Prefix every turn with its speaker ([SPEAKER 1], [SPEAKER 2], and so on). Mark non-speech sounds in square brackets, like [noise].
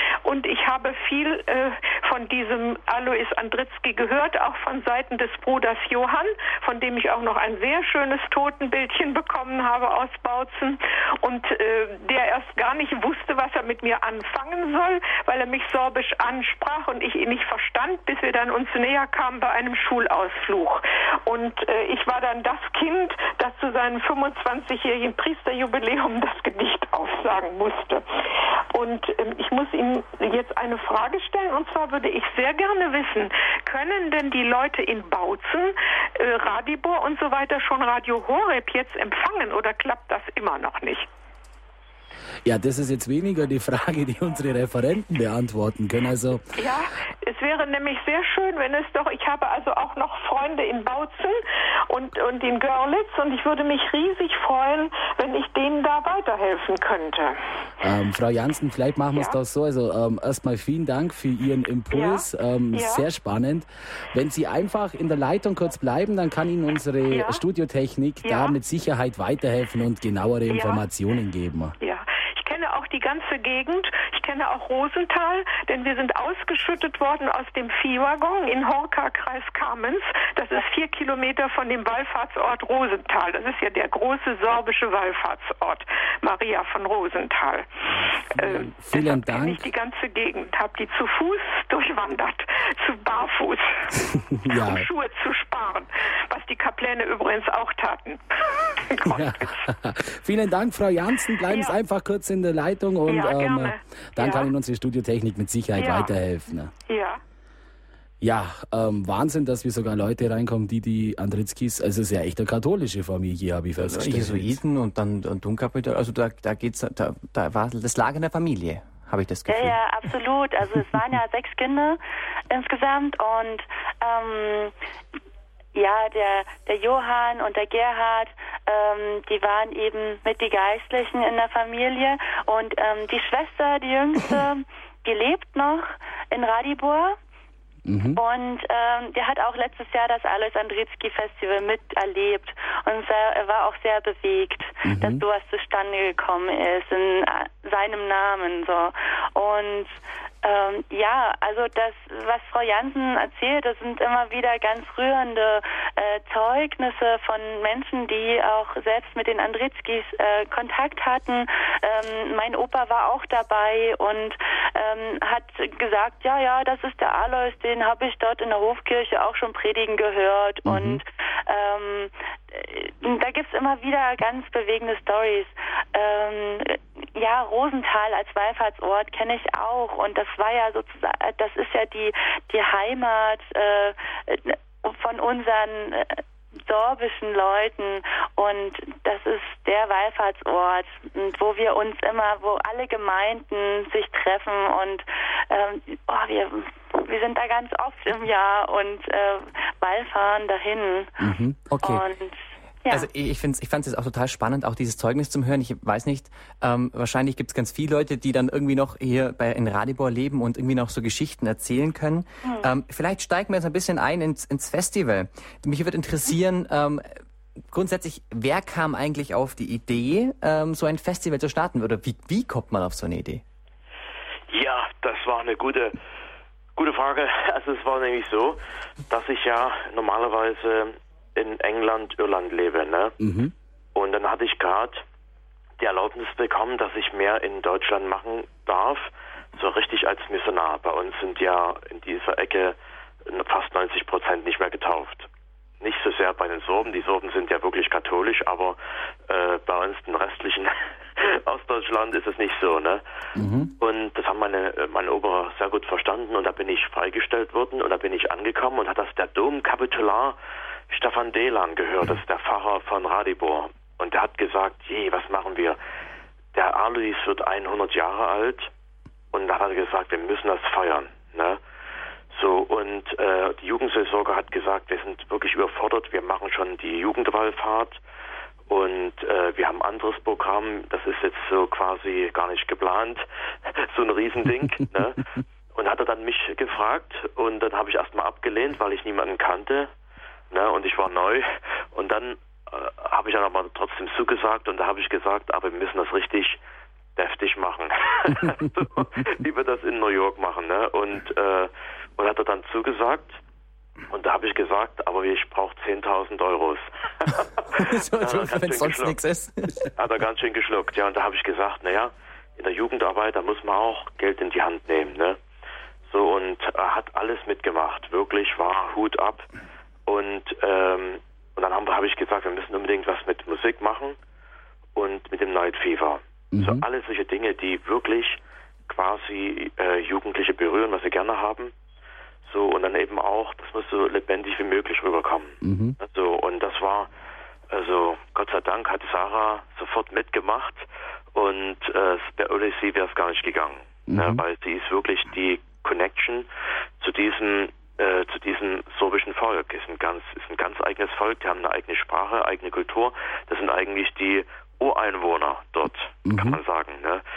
[SPEAKER 1] Und ich habe viel äh, von diesem Alois Andritzky gehört, auch von Seiten des Bruders Johann, von dem ich auch noch ein sehr schönes Totenbildchen [laughs] bekommen habe aus Bautzen und äh, der erst gar nicht wusste, was er mit mir anfangen soll, weil er mich sorbisch ansprach und ich ihn nicht verstand, bis wir dann uns näher kamen bei einem Schulausflug. Und äh, ich war dann das Kind, das zu seinem 25-jährigen Priesterjubiläum das Gedicht aufsagen musste. Und ähm, ich muss Ihnen jetzt eine Frage stellen, und zwar würde ich sehr gerne wissen, können denn die Leute in Bautzen, äh, Radibor und so weiter schon Radio Horeb jetzt empfangen oder klappt das immer noch nicht?
[SPEAKER 2] Ja, das ist jetzt weniger die Frage, die unsere Referenten beantworten können. Also
[SPEAKER 1] ja, es wäre nämlich sehr schön, wenn es doch, ich habe also auch noch Freunde in Bautzen und, und in Görlitz und ich würde mich riesig freuen, wenn ich denen da weiterhelfen könnte.
[SPEAKER 2] Ähm, Frau Jansen, vielleicht machen wir es ja. doch so. Also ähm, erstmal vielen Dank für Ihren Impuls. Ja. Ähm, ja. Sehr spannend. Wenn Sie einfach in der Leitung kurz bleiben, dann kann Ihnen unsere Studiotechnik da mit Sicherheit weiterhelfen und genauere Informationen geben.
[SPEAKER 1] Ja ganze Gegend. Ich kenne auch Rosenthal, denn wir sind ausgeschüttet worden aus dem Viehwaggon in Horka, Kreis Kamenz. Das ist vier Kilometer von dem Wallfahrtsort Rosenthal. Das ist ja der große sorbische Wallfahrtsort. Maria von Rosenthal.
[SPEAKER 2] Äh, Vielen Dank.
[SPEAKER 1] Ich die ganze Gegend, habe die zu Fuß durchwandert, zu barfuß, [laughs] ja. um Schuhe zu sparen, was die Kapläne übrigens auch taten. [laughs]
[SPEAKER 2] ja. [laughs] Vielen Dank, Frau Janssen. Bleiben Sie einfach kurz in der Leitung und ja, ähm, dann kann Ihnen unsere Studiotechnik mit Sicherheit weiterhelfen.
[SPEAKER 1] Ja.
[SPEAKER 2] Ja, ähm, Wahnsinn, dass wir sogar Leute reinkommen, die die Andritzkis, also es ist ja echt eine katholische Familie, habe ich festgestellt.
[SPEAKER 3] Jesuiten und dann und Domkapitel, also da, da geht's, da, da war das Lager in der Familie, habe ich das Gefühl.
[SPEAKER 4] Ja, ja, absolut. Also es waren ja [laughs] sechs Kinder insgesamt und ähm, ja, der, der Johann und der Gerhard, ähm, die waren eben mit die Geistlichen in der Familie und ähm, die Schwester, die jüngste, [laughs] die lebt noch in Radibor Mhm. Und ähm, der hat auch letztes Jahr das Alois Andritzky Festival miterlebt und er war auch sehr bewegt, mhm. dass sowas zustande gekommen ist in äh, seinem Namen so. Und ähm, ja, also das, was Frau Jansen erzählt, das sind immer wieder ganz rührende äh, Zeugnisse von Menschen, die auch selbst mit den Andritzkis äh, Kontakt hatten. Ähm, mein Opa war auch dabei und ähm, hat gesagt, ja, ja, das ist der Alois, den habe ich dort in der Hofkirche auch schon predigen gehört mhm. und ähm, da gibt's immer wieder ganz bewegende Stories. Ähm, ja, Rosenthal als Wallfahrtsort kenne ich auch und das war ja sozusagen, das ist ja die die Heimat äh, von unseren äh, sorbischen Leuten und das ist der Wallfahrtsort, wo wir uns immer, wo alle Gemeinden sich treffen und ähm, oh, wir, wir sind da ganz oft im Jahr und äh, wallfahren dahin.
[SPEAKER 3] Mhm. Okay. Und ja. Also ich finde ich fand es auch total spannend, auch dieses Zeugnis zum Hören. Ich weiß nicht, ähm, wahrscheinlich gibt es ganz viele Leute, die dann irgendwie noch hier bei, in Radibor leben und irgendwie noch so Geschichten erzählen können. Mhm. Ähm, vielleicht steigen wir jetzt ein bisschen ein ins, ins Festival. Mich würde interessieren, ähm, grundsätzlich, wer kam eigentlich auf die Idee, ähm, so ein Festival zu starten? Oder wie, wie kommt man auf so eine Idee?
[SPEAKER 5] Ja, das war eine gute, gute Frage. [laughs] Also es war nämlich so, dass ich ja normalerweise in England, Irland lebe. Ne? Mhm. Und dann hatte ich gerade die Erlaubnis bekommen, dass ich mehr in Deutschland machen darf, so richtig als Missionar. Bei uns sind ja in dieser Ecke fast 90 Prozent nicht mehr getauft. Nicht so sehr bei den Sorben, die Sorben sind ja wirklich katholisch, aber äh, bei uns den restlichen [laughs] Ostdeutschland ist es nicht so. Ne? Mhm. Und das haben meine, meine Ober sehr gut verstanden und da bin ich freigestellt worden und da bin ich angekommen und hat das der Domkapitular Stefan Dehlan gehört, das ist der Pfarrer von Radibor. Und der hat gesagt, je, was machen wir? Der Alois wird 100 Jahre alt und da hat er gesagt, wir müssen das feiern. Ne? So, und äh, die Jugendseelsorge hat gesagt, wir sind wirklich überfordert, wir machen schon die Jugendwallfahrt und äh, wir haben ein anderes Programm, das ist jetzt so quasi gar nicht geplant, [laughs] so ein Riesending. [laughs] ne? Und hat er dann mich gefragt und dann habe ich erstmal abgelehnt, weil ich niemanden kannte. Ne? Und ich war neu. Und dann äh, habe ich dann aber trotzdem zugesagt und da habe ich gesagt, aber wir müssen das richtig deftig machen. [laughs] [laughs] so, wie wir das in New York machen. Ne? Und, äh, und hat er dann zugesagt. Und da habe ich gesagt, aber ich brauche 10.000 Euros. [laughs]
[SPEAKER 3] so, wenn es sonst nichts ist.
[SPEAKER 5] hat er ganz schön geschluckt. Ja, und da habe ich gesagt, naja, in der Jugendarbeit, da muss man auch Geld in die Hand nehmen. Ne? So, und er hat alles mitgemacht. Wirklich war Hut ab. Und, ähm, und dann habe hab ich gesagt, wir müssen unbedingt was mit Musik machen und mit dem Night Fever. Mhm. So alle solche Dinge, die wirklich quasi äh, Jugendliche berühren, was sie gerne haben. So, und dann eben auch, das muss so lebendig wie möglich rüberkommen. Mhm. Also, und das war, also Gott sei Dank hat Sarah sofort mitgemacht und äh, der Odyssey wäre es gar nicht gegangen. Mhm. Ne, weil sie ist wirklich die Connection zu diesem äh, zu diesem sorbischen Volk. Ist ein ganz, ist ein Volk. Die haben eine eigene Sprache, eigene Kultur. Das sind eigentlich die Ureinwohner dort, mhm. kann man sagen. Ne?